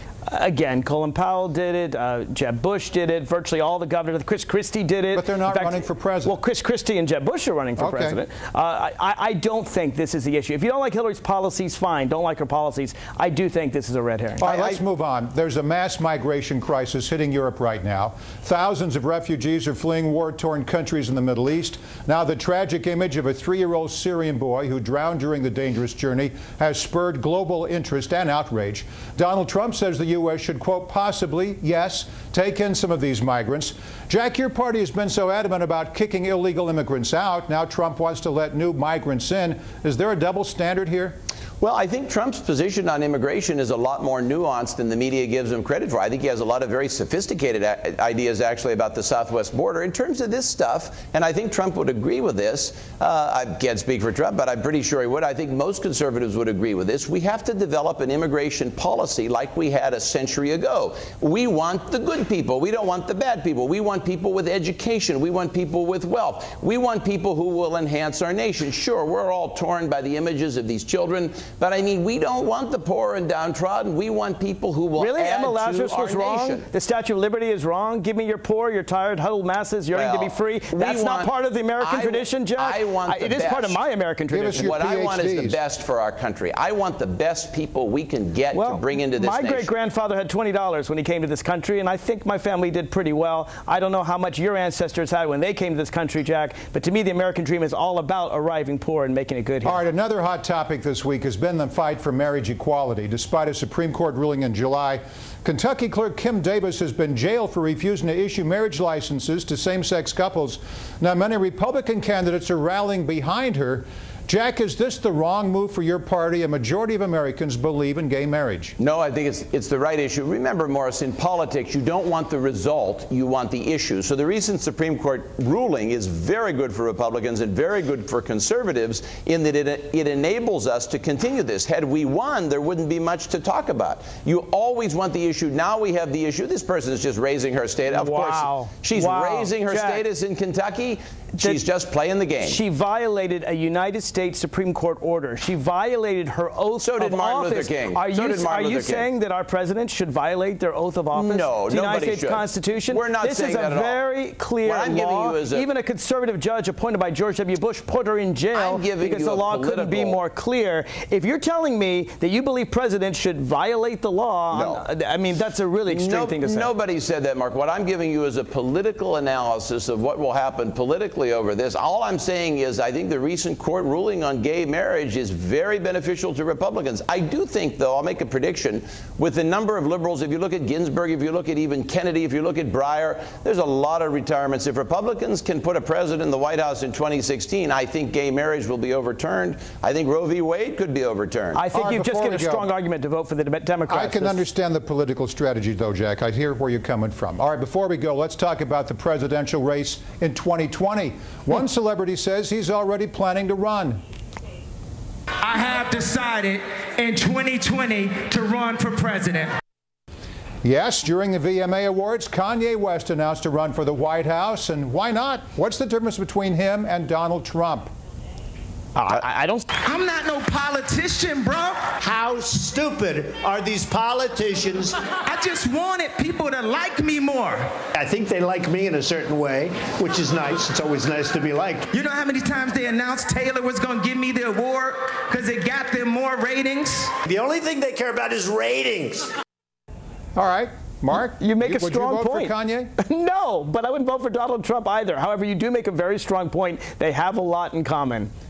Again, Colin Powell did it. Uh, Jeb Bush did it. Virtually all the governors. Chris Christie did it. But they're not In running for president. Well, Chris Christie and Jeb Bush are running for Okay. president. Uh, I, I don't think this is the issue. If you don't like Hillary's policies, fine. Don't like her policies. I do think this is a red herring. All right, let's move on. There's a mass migration crisis hitting Europe right now. Thousands of refugees are fleeing war torn countries in the Middle East. Now, the tragic image of a three year old Syrian boy who drowned during the dangerous journey has spurred global interest and outrage. Donald Trump says the U.S. should, quote, possibly, yes, take in some of these migrants. Jack, your party has been so adamant about kicking illegal immigrants out. Now Trump wants to let new migrants in. Is there a double standard here? Well, I think Trump's position on immigration is a lot more nuanced than the media gives him credit for. I think he has a lot of very sophisticated ideas, actually, about the southwest border. In terms of this stuff, and I think Trump would agree with this, uh, I can't speak for Trump, but I'm pretty sure he would. I think most conservatives would agree with this. We have to develop an immigration policy like we had a century ago. We want the good people. We don't want the bad people. We want people with education. We want people with wealth. We want people who will enhance our nation. Sure, we're all torn by the images of these children But I mean, we don't want the poor and downtrodden. We want people who will really add Emma to Lazarus our was wrong. nation. The Statue of Liberty is wrong. Give me your poor, your tired, huddled masses yearning Well, to be free. we That's not want- part of the American I- tradition, Jack. I want the it is part of my American tradition. your What I want is the best for our country. I want the best people we can get to bring into this my nation. great grandfather had $20 when he came to this country, and I think my family did pretty well. I don't know how much your ancestors had when they came to this country, Jack, but to me, the American dream is all about arriving poor and making it good here. All right, another hot topic this week has been the fight for marriage equality. Despite a Supreme Court ruling in July, Kentucky clerk Kim Davis has been jailed for refusing to issue marriage licenses to same sex couples. Now, many Republican candidates are rallying behind her. Jack, is this the wrong move for your party? A majority of Americans believe in gay marriage. No, I think it's it's the right issue. Remember, Morris, in politics, you don't want the result, you want the issue. So the recent Supreme Court ruling is very good for Republicans and very good for conservatives in that it, it enables us to continue this. Had we won, there wouldn't be much to talk about. You always want the issue. Now we have the issue. This person is just raising her status. Of Wow. course, she's Wow. raising her Jack. status in Kentucky. She's just playing the game. She violated a United States Supreme Court order. She violated her oath So did of Martin Luther. King. Are So you, did Martin are you Luther King. saying that our president should violate their oath of office? No, the United States should. Constitution. We're not this saying is a that at all. very clear What I'm giving law. you is a- Even a conservative judge appointed by George W. Bush put her in jail because the law couldn't be more clear. If you're telling me that you believe presidents should violate the law, No. I mean that's a really extreme No- thing to say. Nobody said that, Mark. What I'm giving you is a political analysis of what will happen politically over this. All I'm saying is I think the recent court ruling on gay marriage is very beneficial to Republicans. I do think, though, I'll make a prediction, with the number of liberals, if you look at Ginsburg, if you look at even Kennedy, if you look at Breyer, there's a lot of retirements. If Republicans can put a president in the White House in 2016, I think gay marriage will be overturned. I think Roe v. Wade could be overturned. I think All right, you just before get a we go- strong argument to vote for the Democrats. I can understand the political strategy, though, Jack. I hear where you're coming from. All right, before we go, let's talk about the presidential race in 2020. One celebrity says he's already planning to run. I have decided in 2020 to run for president. Yes, during the VMA Awards, Kanye West announced to run for the White House, and why not? What's the difference between him and Donald Trump? I, I don't. I'm not no politician, bro. How stupid are these politicians? I just wanted people to like me more. I think they like me in a certain way, which is nice. It's always nice to be liked. You know how many times they announced Taylor was going to give me the award because it got them more ratings? The only thing they care about is ratings. All right, Mark, You make a strong would strong you vote point. for Kanye? no, but I wouldn't vote for Donald Trump either. However, you do make a very strong point. They have a lot in common.